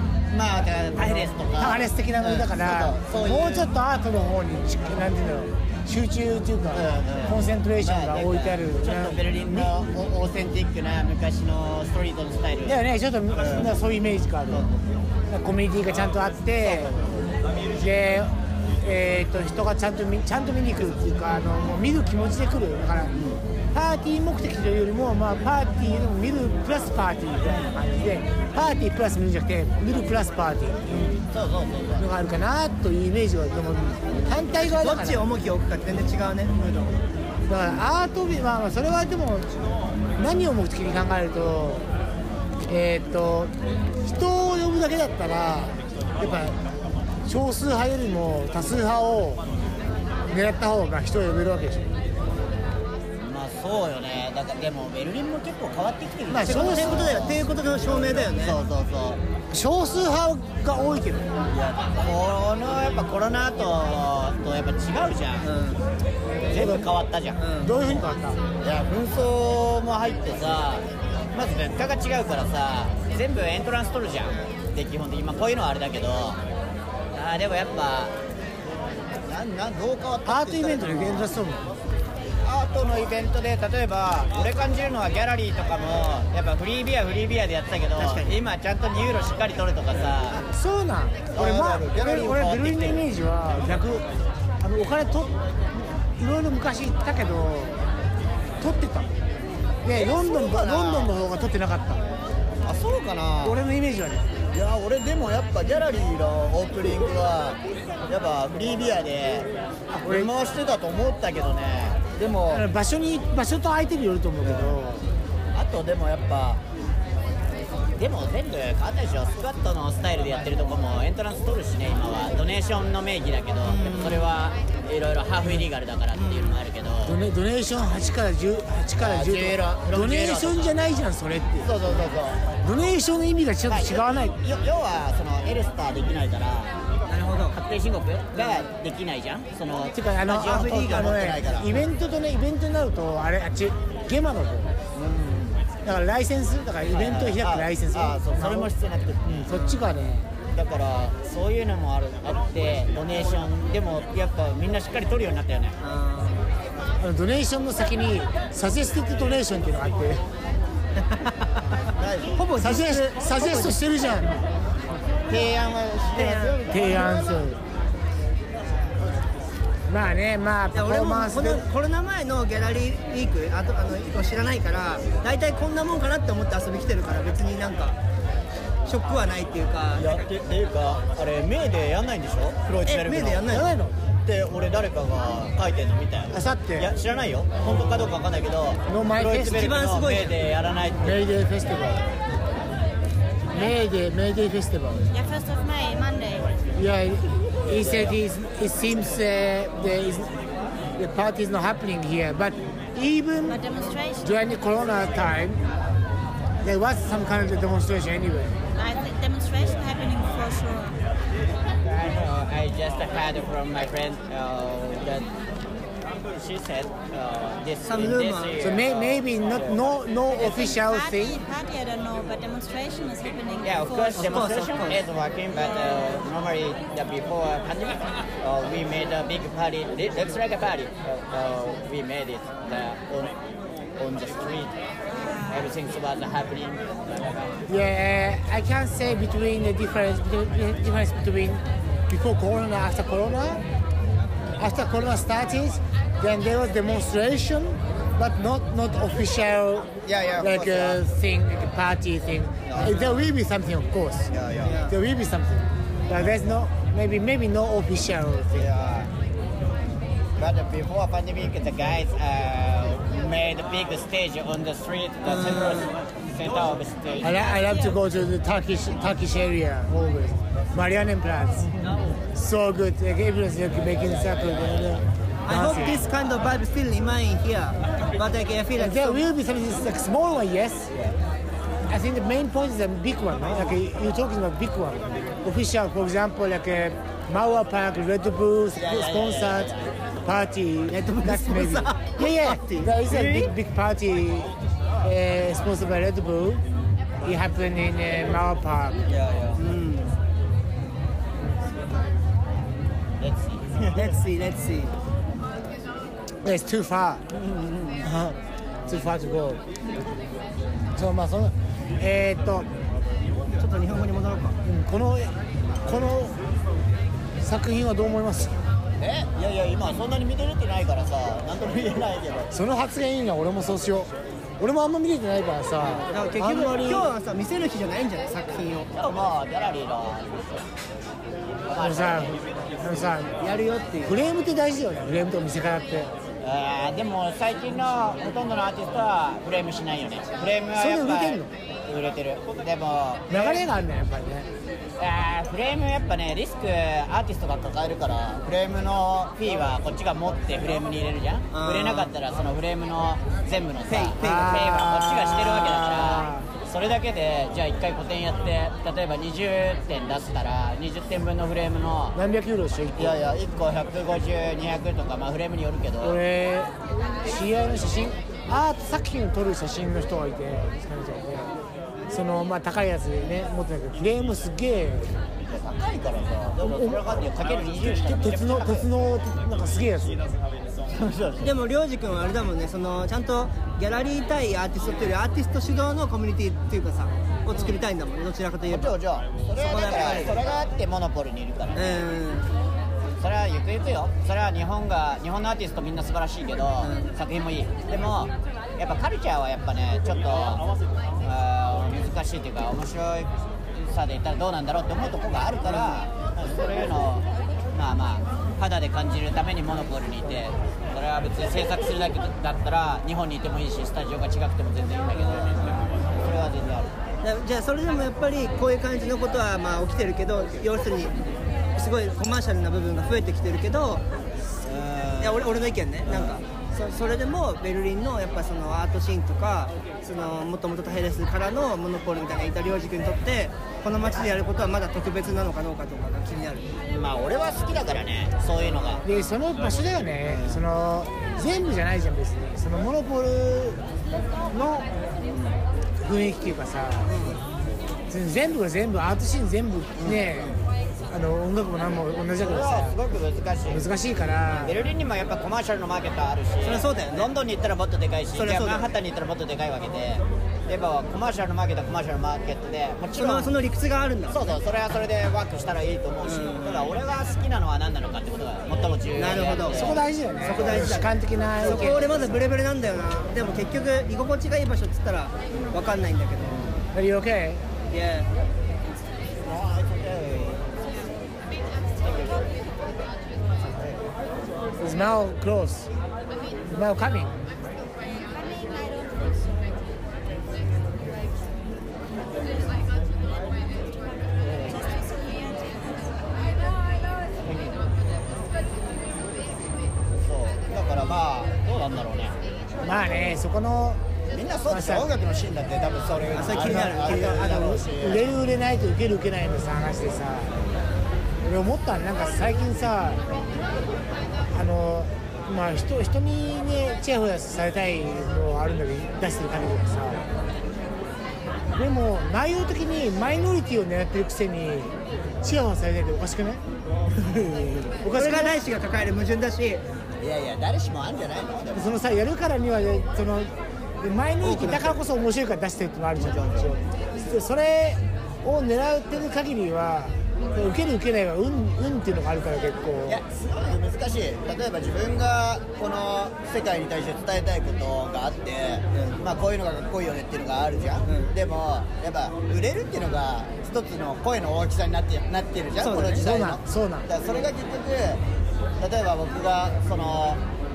まあだからパイレスとかパーレス的なノリだから、うんそうそうそういうもうちょっとアートの方にちなんていうの集中っていうか、うんうんコンセントレーションが置いてある、ちょっとベルリンのねオオーセンティックな昔のストリートのスタイルだよねちょっと、なんかそういうイメージがある、コミュニティがちゃんとあってでえー、と人がちゃんと見ちゃんと見に来るっていうかあのもう見る気持ちで来るだからパーティー目的というよりも、まあ、パーティーでも見るプラスパーティーみたいな感じでパーティープラス見るんじゃなくて見るプラスパーティーっていうそうそうそうのがあるかなというイメージがでも反対側どだからっちを重きを置くか全然違うねムードだからアートビまあまあそれはでも何を目的に考えるとえーっと人を呼ぶだけだったらやっぱ少数派よりも多数派を狙った方が人を呼べるわけでしょまあそうよねだからでもベルリンも結構変わってきてるまあねそうそういうことだよっていうことの証明だよねそうそうそう少数派が多いけどいやこのやっぱコロナととやっぱ違うじゃん、全部変わったじゃん、んどういうふうに変わったいや紛争も入ってさまず物価が違うからさ全部エントランス取るじゃんで基本的にまあこういうのはあれだけどあーでもやっぱなんなんどう変わったアっーてトイ言ったらベントで現場ストームアートのイベントで例えば俺感じるのはギャラリーとかもやっぱフリービアフリービアでやってたけど確かに今ちゃんと2ユーロしっかり取るとかさそうなん俺そうまあなのギャラリーも俺変わ俺っベルリてきンのてイるメージは逆あのお金といろいろ昔行ったけど取ってたのでロンドンそうかなロンドンの方が取ってなかったあそうかな俺のイメージはねいや俺でもやっぱギャラリーのオープニングはやっぱフリービアで俺回してたと思ったけどねでもあの場所に場所と相手によると思うけどあとでもやっぱでも全部変わったでしょスクワットのスタイルでやってるとこもエントランス取るしね今はドネーションの名義だけどでもそれはいろいろハーフイリーガルだからっていうのもあるけどドネドネーション8から10 8からあ10ユー10ロドネーションじゃないじゃんそれってそうそうそうそうドネーションの意味がちょっと違わないまあよ要はそのエルスターできないからなるほど確定申告ができないじゃんそのてかあのスタジオあフリーガあルの持ってないからねイベントとねイベントになるとあれあっちゲマの方だからライセンスだからイベントを開くライセンスああそうそれも必要なくて、そっちがねだからそういうのもあるあってドネーションでもやっぱみんなしっかり取るようになったよねあのドネーションの先にサジェスティッドドネーションっていうのがあってほぼサジェスサジェストしてるじゃん提案はしてますよみたい提案するまあねまあいパやフォ俺ーもマンこスでのコロナ前のギャラリーウィークあとあの以降知らないから大体こんなもんかなって思って遊び来てるから別になんかショックはないっていうかなやってっていうかあれ目でやんないんでしょフロイチえネル目でやんっやばないいのて俺誰かが書いてんのみたいなあさっていや知らないよ本当かどうかわかんないけどの前フロイツベルク一番すのごいじ目ゃんでやらないってメイデーフェスティバルメイデーメイデーフェスティバル Yeah, first of May, Monday. Yeah, he said he's, it seems uh, there is, the party is not happening here, but A even demonstration. during the corona time, there was some kind of demonstration anyway. I think demonstration happening for sure. I know. I just heard from my friend uh, that she said uh, this. Some this rumor. year, So may, uh, maybe not no no official party, thing. Party, I don't know, but demonstration is happening. Yeah, of for course, sure. demonstration of course. is working, but uh, normally the before pandemic, uh, we made a big party. It looks like a party. Uh, uh, we made it uh, on, on the street. Everything was happening. Yeah, I can't say between the difference between- difference between before Corona after Corona. After Corona started, then there was demonstration, but not not official. Yeah, yeah, of like course, a thing, like a party thing. Uh, There will be something, of course. Yeah, yeah. There will be something, but there's no maybe maybe no official thing. Yeah. But before pandemic, the guys uh, made a big stage on the street, the central center of the stage. I, li- I love to go to the Turkish Turkish area always. Marianenplatz. So good. Like everyone's like, making circles. and, uh, I hope dancing. this kind of vibe still remain here. But like, I feel like There so- will be something it's like small one, yes. I think the main point is a big one. no? Like uh, you're talking about big one. Official, for example, like a Mawa Park, Red Bull sp- Yeah, yeah, yeah, sponsored party. Red Bull That's maybe. sponsored Yeah, yeah. party. There is a Really? big, big party uh, sponsored by Red Bull. It happened in uh, Mawa Park. Let's see. let's see, let's see. It's too far. Uh-huh. too far to go. Uh, そうまあそのえーっと。ちょっと日本語に戻ろうか。うんこのこの作品はどう思いますえいやいや今そんなに見てれてないからさ何とも言えないけどその発言いいな俺もそうしよう俺もあんま見れてないからさだから結あん局まり今日はさ見せる日じゃないんじゃない作品をでもまあギャラリーがあのさあのさやるよっていう。フレームって大事だよねフレームと見せ方ってえーでも最近のほとんどのアーティストはフレームしないよねフレームはやっぱそれ売れ売れてるでも流れがあるねやっぱりねあーフレームやっぱねリスクアーティストが抱えるからフレームのフィーはこっちが持ってフレームに入れるじゃんあー売れなかったらそのフレームの全部のさペイペイペイはこっちがしてるわけだからそれだけでじゃあ1回個展やって例えば20点出したら20点分のフレームの何百ユーロしよう一い個やいや1個150200とかまあフレームによるけど俺知り合いの写真アート作品を撮る写真の人がいて彼女がいてそのまあ高いやつでね持ってないけどフレームすげえ高いからさでもそれがねかける20したらめちゃく鉄ちゃの高い鉄のなんかすげえやつでもりょうじくんはあれだもんねそのちゃんとギャラリー対アーティストっていうよりアーティスト主導のコミュニティっていうかさを作りたいんだもんねどちらかといえじゃばあじゃあそれはだからそれがあってモノポルにいるからうんそれはゆくゆくよそれは日本が日本のアーティストみんな素晴らしいけど、作品もいいでもやっぱカルチャーはやっぱねちょっとあー難しいっていうか面白いさで言ったらどうなんだろうって思うとこがあるから、そういうのをまあまあ肌で感じるためにモノポールにいてそれは別に制作するだけだったら日本にいてもいいしスタジオが違くても全然いいんだけどそれは全然あるだじゃあそれでもやっぱりこういう感じのことはまあ起きてるけど要するにすごいコマーシャルな部分が増えてきてるけどいや俺俺の意見ねなんかそそれでもベルリンのやっぱそのアートシーンとかそのもともとタヘレスからのモノポールみたいな板良二君にとってこの街でやることはまだ特別なのかどうかとかが気になるまあ俺は好きだからねそういうのがでその場所だよねその全部じゃないじゃん別にそのモノポールの雰囲気っていうかさ全部が全部アートシーン全部ねあの音楽も何も同じだそかれらはすさごく難しい難しいからベルリンにもやっぱコマーシャルのマーケットあるしそりゃそうだよねロンドンに行ったらもっとでかいしそりゃそうだよねマンハッタンに行ったらもっとでかいわけでやっぱコマーシャルのマーケットはコマーシャルのマーケットでもちそろんのその理屈があるんだそうそうそれはそれでワークしたらいいと思うし、ただ俺が好きなのは何なのかってことが最も重要でなるほどそこ大事だよねそこ大事だ主観的なそ意こ俺見まだブレブレなんだよなでも結局居心地がいい場所っつったら分かんないんだけど Are you okay? いや It's now close It's now coming そうだからまあどうなんだろうねまあねそこのみんなそうでしょ音楽のシーンだって多分それあそれ気になるあ気になるああだろのうし売れる売れないと受ける受けないのさ話でさ俺思ったのなんか最近さあのまあ人人にねチヤホヤされたいのはあるんだけど出してる限りはさでも内容的にマイノリティを狙ってるくせにチヤホヤされたいっておかしくないおかそしれくがない大志が抱える矛盾だしいやいや誰しもあるんじゃないのでもそのさやるからにはねそのマイノリティだからこそ面白いから出してるってのもあるじゃんでそれを狙ってる限りは受ける受けないは運運っていうのがあるから結い構やすごい難しい例えば自分がこの世界に対して伝えたいことがあって、まあこういうのがかっこいいよねっていうのがあるじゃん、うんでもやっぱ売れるっていうのが一つの声の大きさになってなってるじゃん、そうこだねの時代そのうなんそうなんだからそれが結局例えば僕がその